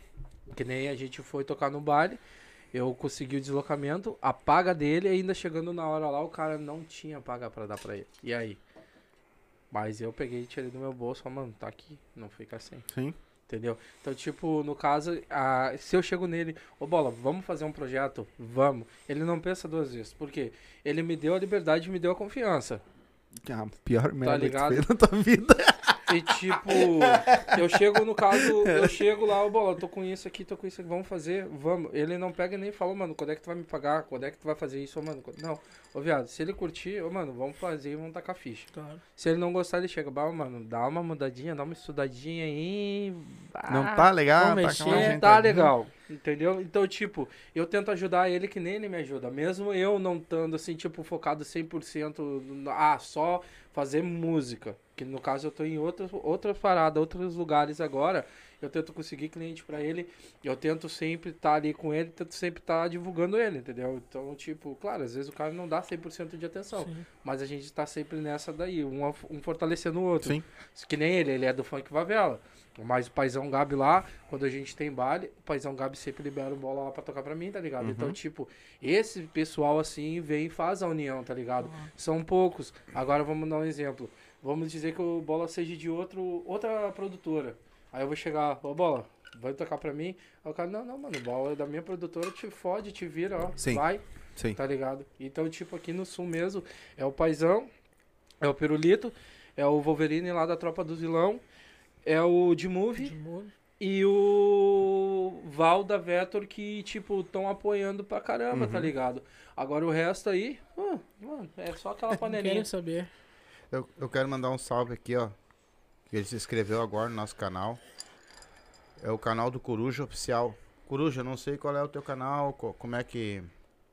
Que nem a gente foi tocar no baile, eu consegui o deslocamento, a paga dele, e ainda chegando na hora lá, o cara não tinha paga pra dar pra ele. E aí? Mas eu peguei e tirei do meu bolso, falei, mano, tá aqui, não fica sem. Sim. Entendeu? Então, tipo, no caso, a- se eu chego nele, ô Bola, vamos fazer um projeto? Vamos. Ele não pensa duas vezes. Por quê? Ele me deu a liberdade, me deu a confiança. Que é a Tá pior merda ligado? que tu fez na tua vida. E tipo, eu chego no caso, eu chego lá, ô bola, eu tô com isso aqui, tô com isso aqui, vamos fazer, vamos. Ele não pega e nem fala, "Ô, mano, quando é que tu vai me pagar? Quando é que tu vai fazer isso, Ô, mano? quando-" Não, ô viado, se ele curtir, ô mano, vamos fazer e vamos tacar ficha. Claro. Se ele não gostar, ele chega, bah, mano, dá uma mudadinha, dá uma estudadinha aí. bah, Ah, não tá legal, vamos tá mexer, com a gente não tá ali. legal, entendeu? Então, tipo, eu tento ajudar ele que nem ele me ajuda. Mesmo eu não estando, assim, tipo, focado 100% no, ah, só fazer música. Que no caso eu tô em outras outra parada, outros lugares agora. Eu tento conseguir cliente pra ele. Eu tento sempre estar ali com ele, tento sempre estar divulgando ele, entendeu? Então, tipo, claro, às vezes o cara não dá 100% de atenção. Sim. Mas a gente tá sempre nessa daí, um, af- um fortalecendo o outro. Sim. Que nem ele, ele é do funk Favela. Mas o paizão Gabi lá, quando a gente tem baile, o paizão Gabi sempre libera o bola lá pra tocar pra mim, tá ligado? Uhum. Então, tipo, esse pessoal assim vem e faz a união, tá ligado? São poucos. Agora vamos dar um exemplo. Vamos dizer que o bola seja de outro, outra produtora. Aí eu vou chegar, ô bola, vai tocar pra mim. Aí o cara, não, não, mano, o bola é da minha produtora, te fode, te vira, ó. Sim. Vai. Sim. Tá ligado? Então, tipo, aqui no sul mesmo, é o Paizão, é o Pirulito, é o Wolverine lá da Tropa do Vilão, é o De D-Movie molho. e o Val da Vetor que, tipo, estão apoiando pra caramba, tá ligado? Agora o resto aí, ah, mano, é só aquela Não querem panelinha. saber. Eu, eu quero mandar um salve aqui, ó. que Ele se inscreveu agora no nosso canal. É o canal do Coruja Oficial. Coruja, não sei qual é o teu canal, co- como é que.